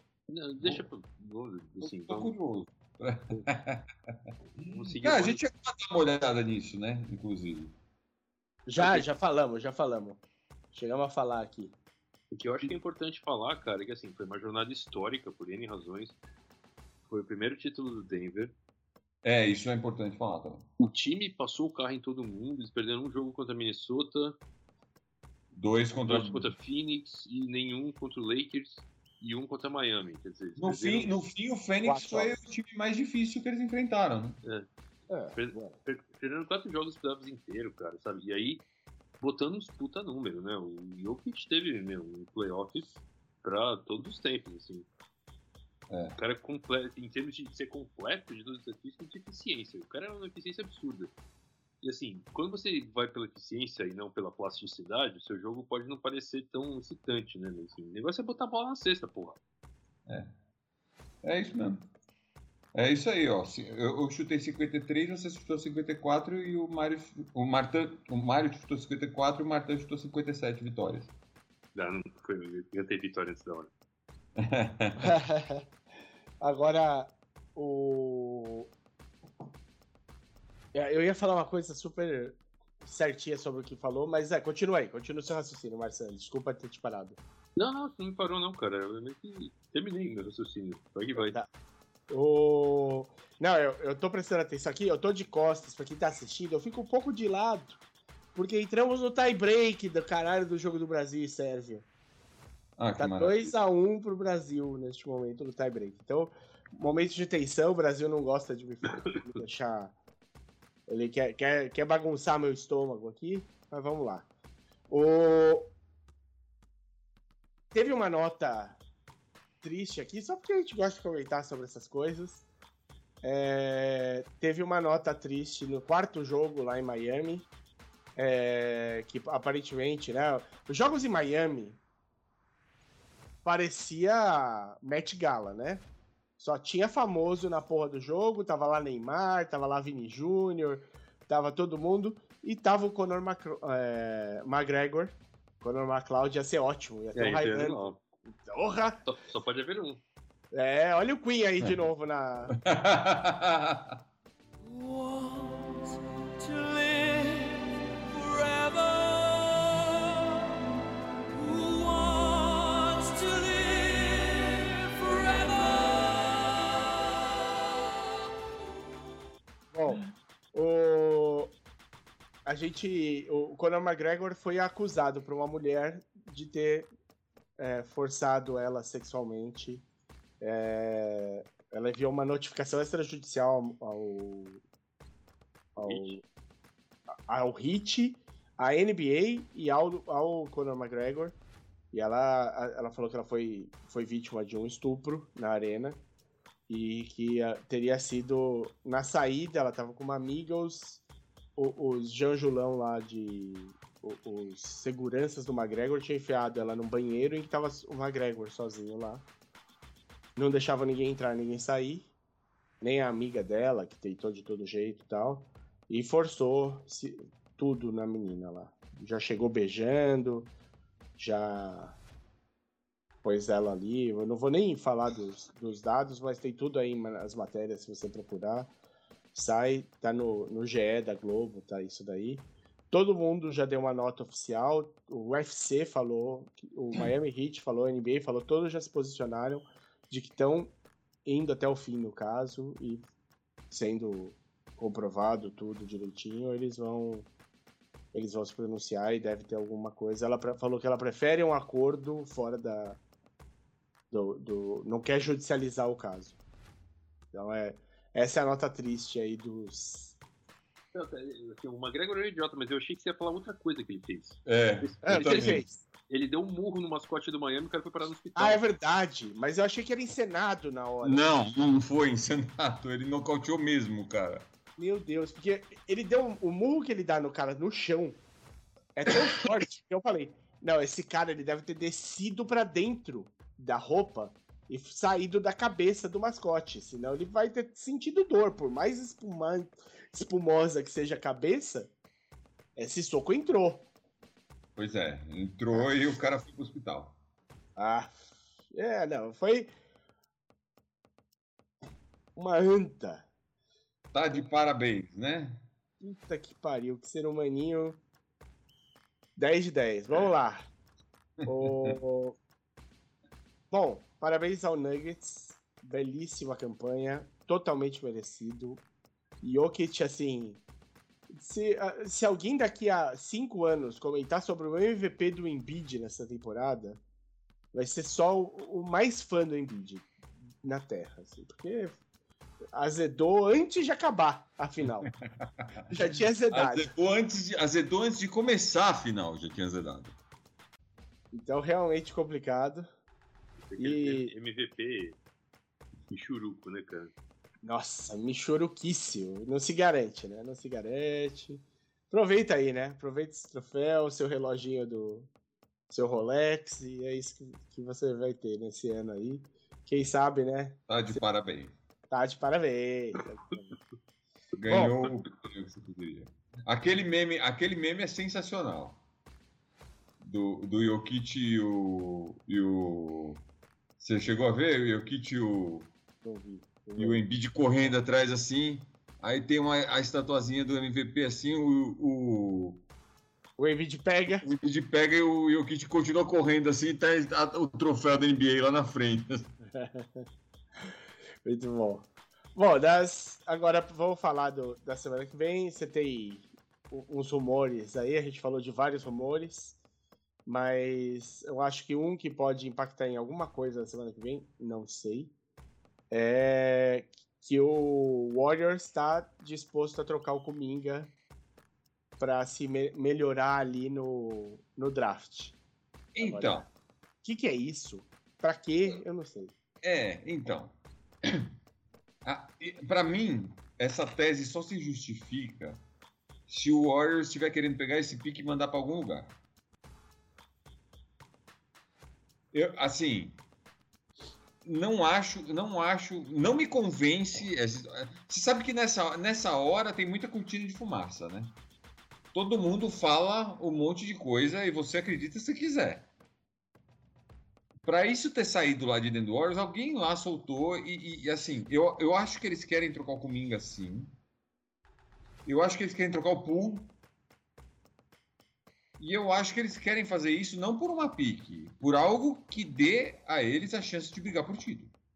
Não, deixa pra. vamos, Assim, Tô vamos, curioso. Cara, a gente ia dar uma olhada nisso, né? Inclusive. Já, já falamos, já falamos. Chegamos a falar aqui. O que eu acho que é importante falar, cara, é que assim, foi uma jornada histórica por N razões. Foi o primeiro título do Denver. É, isso é importante falar também. O time passou o carro em todo mundo. Eles perderam um jogo contra Minnesota, Dois contra. dois contra Phoenix e nenhum contra o Lakers e um contra Miami. Quer dizer, No fim, no fim, o Fênix Quatro foi o time mais difícil que eles enfrentaram, né? É, Per- bom. per- Perderam quatro jogos playoffs inteiro, cara, sabe? E aí, botando uns puta número, né? O Jokic teve, meu, um playoff pra todos os tempos, assim. É. O cara é completo, em termos de ser completo de todos os desafios, de eficiência. O cara é uma eficiência absurda. E assim, quando você vai pela eficiência e não pela plasticidade, o seu jogo pode não parecer tão excitante, né? Assim, o negócio é botar a bola na cesta, porra. É isso mesmo. É isso aí, ó. Eu, eu chutei 53, você chutou 54 e o Mário, o Martan, o Mário chutou 54 e o Martan chutou 57 vitórias. Ah, não foi, eu ter vitória antes da hora. Agora, o. É, Eu ia falar uma coisa super certinha sobre o que falou, mas é, continua aí, continua o seu raciocínio, Marcelo. Desculpa ter te parado. Não, não, não me parou não, cara. Eu meio que terminei meu raciocínio. Vai que vai. Tá. O... Não, eu, eu tô prestando atenção aqui, eu tô de costas pra quem tá assistindo, eu fico um pouco de lado, porque entramos no tie break do caralho do jogo do Brasil e Sérvia. Ah, Tá maravilha. 2x1 pro Brasil neste momento do tie break. Então, momento de tensão, o Brasil não gosta de me me deixar. Ele quer, quer, quer bagunçar meu estômago aqui, mas vamos lá. O... Teve uma nota triste aqui, só porque a gente gosta de comentar sobre essas coisas. É, Teve uma nota triste no quarto jogo lá em Miami. é, que aparentemente, né? Os jogos em Miami parecia Met Gala, né? Só tinha famoso na porra do jogo, tava lá Neymar, tava lá Vini Júnior, tava todo mundo, e tava o Conor Macro- é, McGregor. Conor McLeod ia ser ótimo, ia ter É, um isso é Highlander. animal. Porra! Só, só pode haver um. É, olha o Queen aí de novo na. Want to live forever? Who wants to live forever? Bom, o. A gente. O Conor McGregor foi acusado por uma mulher de ter é, forçado ela sexualmente. É, ela enviou uma notificação extrajudicial ao. ao, Hit? ao HIT, à NBA e ao, ao Conor McGregor. E ela, ela falou que ela foi, foi vítima de um estupro na arena e que ah, teria sido na saída, ela tava com uma amiga, os, os Janjulão lá de. Os seguranças do McGregor tinham enfiado ela num banheiro em que tava o McGregor sozinho lá. Não deixava ninguém entrar, ninguém sair. Nem a amiga dela, que tentou de todo jeito e tal. E forçou se- tudo na menina lá. Já chegou beijando, já pôs ela ali. Eu não vou nem falar dos, dos dados, mas tem tudo aí nas matérias, se você procurar. Sai, tá no, no GE da Globo, tá isso daí. Todo mundo já deu uma nota oficial. O UFC falou, o Miami Heat falou, a NBA falou, todos já se posicionaram de que estão indo até o fim no caso e sendo comprovado tudo direitinho, eles vão eles vão se pronunciar e deve ter alguma coisa. Ela falou que ela prefere um acordo fora da do, do não quer judicializar o caso. Então é essa é a nota triste aí dos assim, O McGregor é um idiota, mas eu achei que você ia falar outra coisa que ele fez. É, É, o que ele fez? Ele deu um murro no mascote do Miami e o cara foi parar no hospital. Ah, é verdade. Mas eu achei que era encenado na hora. Não, não foi encenado. Ele nocauteou mesmo, cara. Meu Deus, porque ele deu um- o murro que ele dá no cara no chão é tão forte que eu falei, não, esse cara ele deve ter descido pra dentro da roupa e saído da cabeça do mascote, senão ele vai ter sentido dor, por mais espuma- espumosa que seja a cabeça, esse soco entrou. Pois é, entrou e o cara foi pro hospital. Ah, é, não, foi uma anta. Tá de parabéns, né? Puta que pariu, que ser humaninho. 10 de 10. Vamos lá. O... Bom, parabéns ao Nuggets. Belíssima campanha. Totalmente merecido. Jokic, assim. Se, ah, se alguém daqui a 5 anos comentar sobre o MVP do Embiid nessa temporada, vai ser só o, o mais fã do Embiid na Terra. Assim, porque azedou antes de acabar a final. Já tinha azedado. Azedou antes, de, azedou antes de começar a final, já tinha azedado. Então, realmente complicado. Aquele MVP churuco, né, cara? Nossa, michuruquíssimo. Não se garante, né? Não se garante. Aproveita aí, né? Aproveita esse troféu, seu reloginho do seu Rolex, e é isso que, que você vai ter nesse ano aí. Quem sabe, né? Tá de parabéns. Tá de parabéns. Ganhou o prêmio que você queria. Aquele meme, aquele meme é sensacional. Do, do Jokic e o, e o. Você chegou a ver o Jokic e o, Não vi. E o. Embiid correndo atrás assim? Aí tem uma, a estatuazinha do MVP assim, o, o, O Embiid pega. o Embiid pega e o Jokic continua correndo assim e tá a- o troféu da NBA lá na frente. Muito bom. Bom, das... agora vamos falar do... da semana que vem. Você tem uns rumores aí, a gente falou de vários rumores, mas eu acho que um que pode impactar em alguma coisa na semana que vem, não sei, é que o Warriors está disposto a trocar o Kuminga para se me- melhorar ali no, no draft. Então, O que, que é isso? Pra quê? Eu não sei. É, então. Ah, Pra mim, essa tese só se justifica se o Warriors estiver querendo pegar esse pique e mandar pra algum lugar. Eu, assim, não acho, não acho, não me convence. esse- Você sabe que nessa, nessa hora tem muita cortina de fumaça, né? Todo mundo fala um monte de coisa e você acredita se quiser. Pra isso ter saído lá de dentro do Warriors, alguém lá soltou e, e- assim, eu, eu acho que eles querem trocar o Kuminga sim. Eu acho que eles querem trocar o Pool. E eu acho que eles querem fazer isso não por uma pique, por algo que dê a eles a chance de brigar por título.